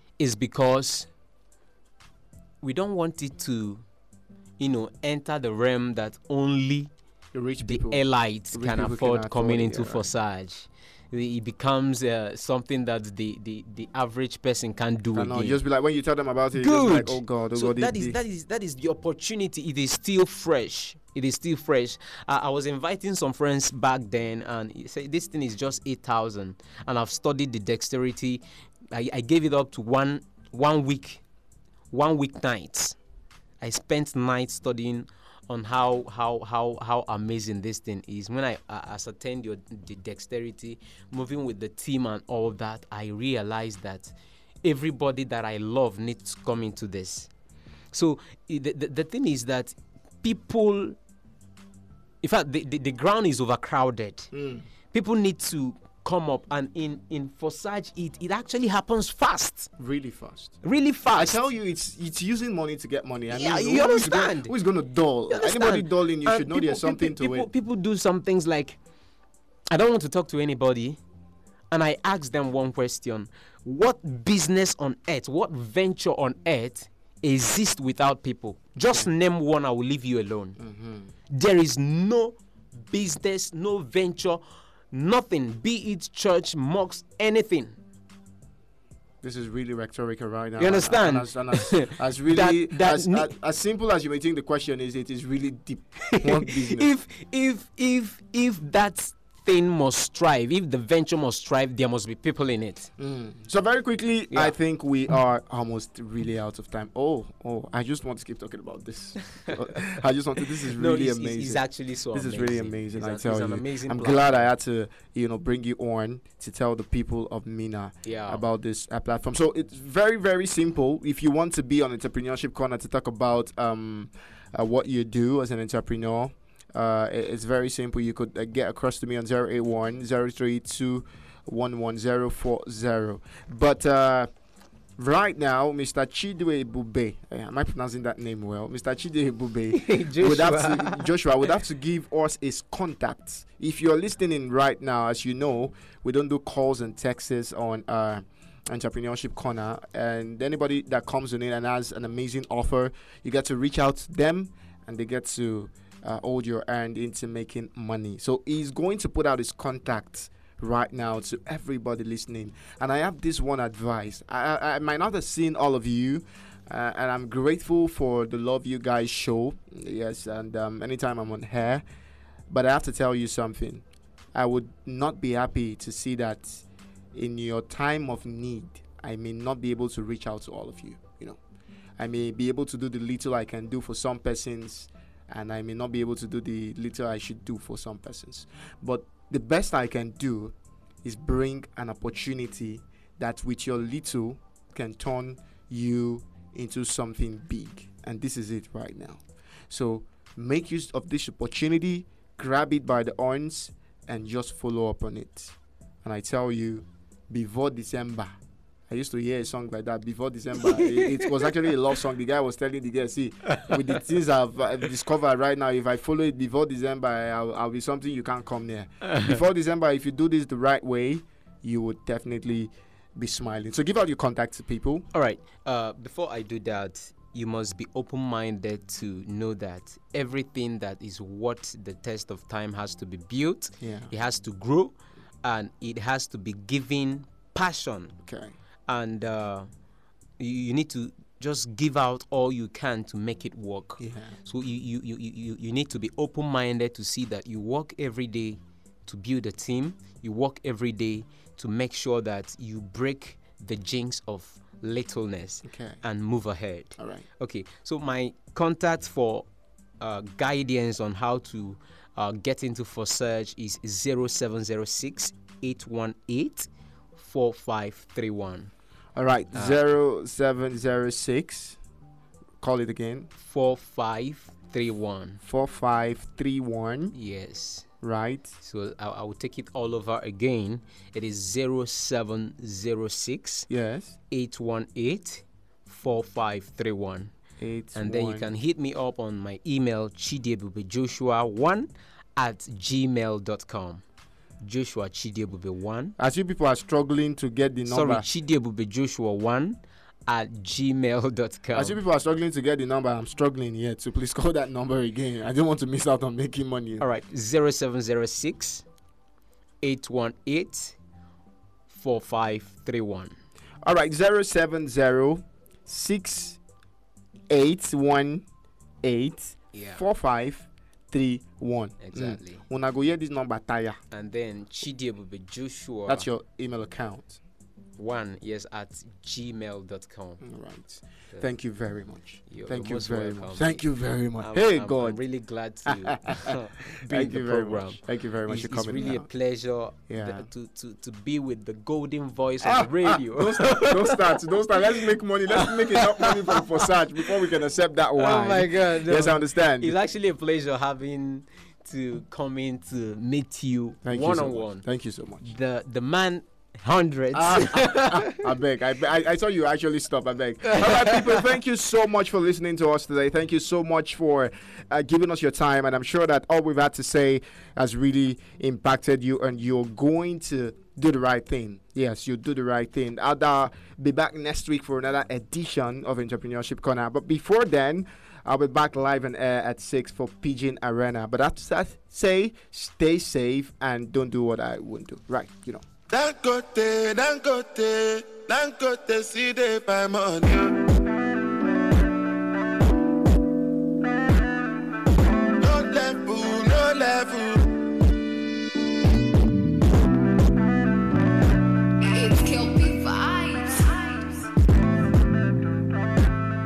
is because we don't want it to, you know, enter the realm that only The rich the people. elites Rich people can can afford afford coming it, into yeah, right. Forsage. It becomes uh, something that the, the, the average person can't do I know, again. just be like when you tell them about it, just Good. like, oh God, oh so God, they- that is they- that is that is the opportunity. It is still fresh. It is still fresh. I, I was inviting some friends back then, and he said this thing is just eight thousand, and I've studied the dexterity. I, I gave it up to one one week, one week nights. I spent nights studying on how how how how amazing this thing is. When I uh, ascertained your the dexterity, moving with the team and all that, I realized that everybody that I love needs to come into this. So i- the, the, the thing is that people, in fact, the, the, the ground is overcrowded. Hmm. People need to come up, and in in for such it it actually happens fast, really fast. really I fast. tell you, it's it's using money to get money. I Yeah, mean, you who is gonna- understand. Who is going to dull? You understand? Anybody dulling, you And should know there's something people, to it. People do some things like, I don't want to talk to anybody, and I ask them one question: What business on earth? What venture on earth exists without people? Just Mm. name one. I will leave you alone. Mm-hmm. There is no business, no venture, nothing. Be it church, mosque, anything. This is really rhetorical right now. You and- understand? And as, and as, as really That- that as, ne- as, as simple as you may think the question is, it is really deep. What business? if if if if that thing must thrive, if the venture must thrive, there must be people in it. Mm. so very quickly, Yeah. I think we are almost really out of time. Oh, oh! I just want to keep talking about this. I just want to. This is no, really it's, it's- amazing. It's actually so. this is amazing. really amazing. It's I an- tell it's you, an amazing. I'm plan. glad I had to, you know, bring you on to tell the people of Mina Yeah. about this uh, platform. So it's very, very simple. If you want to be on Entrepreneurship Corner to talk about um, uh, what you do as an entrepreneur, uh, i- it's very simple. You could uh, get across to me on 081 032 11040. But uh, right now, Mr. Chidwe Bube, uh, am I pronouncing that name well? Mr. Chidwe Bube would have to, Joshua would have to give us his contact. If you're listening right now, as you know, we don't do calls and texts on uh, Entrepreneurship Corner. And anybody that comes in and has an amazing offer, you get to reach out to them and they get to uh, hold your hand into making money. So he's going to put out his contact right now to everybody listening. And I have this one advice. I, I, I might not have seen all of you, uh, and I'm grateful for the love you guys show. Yes, and um, anytime I'm on here, but I have to tell you something. I would not be happy to see that in your time of need, I may not be able to reach out to all of you. You know, I may be able to do the little I can do for some persons, and I may not be able to do the little I should do for some persons. But the best I can do is bring an opportunity that with your little can turn you into something big. And this is it right now. So Make use of this opportunity, grab it by the horns, and just follow up on it. And I tell you, before December, I used to hear a song like that before December. it, it was actually a love song. The guy was telling the girl, "See, with the things I've, uh, discovered right now, if I follow it before December, I'll, I'll be something you can't come near. before December, if you do this the right way, you would definitely be smiling." So give out your contacts to people. All right. Uh, before I do that, you must be open minded to know that everything that is what the test of time has to be built, Yeah. it has to grow, and it has to be given passion. Okay. And uh, you, you need to just give out all you can to make it work. Yeah. So you, you, you, you, you- you need to be open minded to see that you work every day to build a team, you work every day to make sure that you break the jinx of littleness Okay. and move ahead. All right. Okay, so my contact for uh, guidance on how to uh, get into for search is 0706 818 4531. All right. Uh, Zero seven zero six. Call it again. 4531. Four five three one. Yes. Right. So I, I will take it all over again. It is 0706 Yes. 818 4531. Eight. And then you one. can hit me up on my email, chidiabubejoshua1 at gmail.com. Joshua Chidiabube1. As you people are struggling to get the Sorry, number. Chidiabubejoshua1 at gmail.com. As you people are struggling to get the number, I'm struggling here too. Please call that number again. I don't want to miss out on making money. All right, 0706 818 4531. All right, 070 6818 Yeah. 4531. Exactly. Mm. When I go hear this number, tire. And then Chidiabubejoshua1 That's your email account. yes, at gmail.com. All right. Thank you very much. You're Thank you most very much. welcome. Thank you very much. I'm- hey, I'm- God. I'm really glad to be in Thank the you very program. much. Thank you very much It's, for it's coming. really a out. pleasure Yeah. Ah, th- to, to, to be with the golden voice of the radio. Don't start. Don't start. Don't start. Let's make money. Let's make enough money for, for search before we can accept that one. oh my god. Yes, I no. understand. It's actually a pleasure having to come in to meet you Thank you one so on much. one. Thank you so much. Ah. The the man hundreds. I beg. I, be- I I saw you actually stop. I beg. All right, people. Thank you so much for listening to us today. Thank you so much for uh, giving us your time, and I'm sure that all we've had to say has really impacted you, and you're going to do the right thing. Yes, you do the right thing. I'll uh, be back next week for another edition of Entrepreneurship Corner. But before then, I'll be back live and air at six for Pigeon Arena. But after that, say stay safe and don't do what I wouldn't do. Right? You know. Dangote, Dangote, Dangote, see the buy money. No level, no level. It's Kelpie Vibes.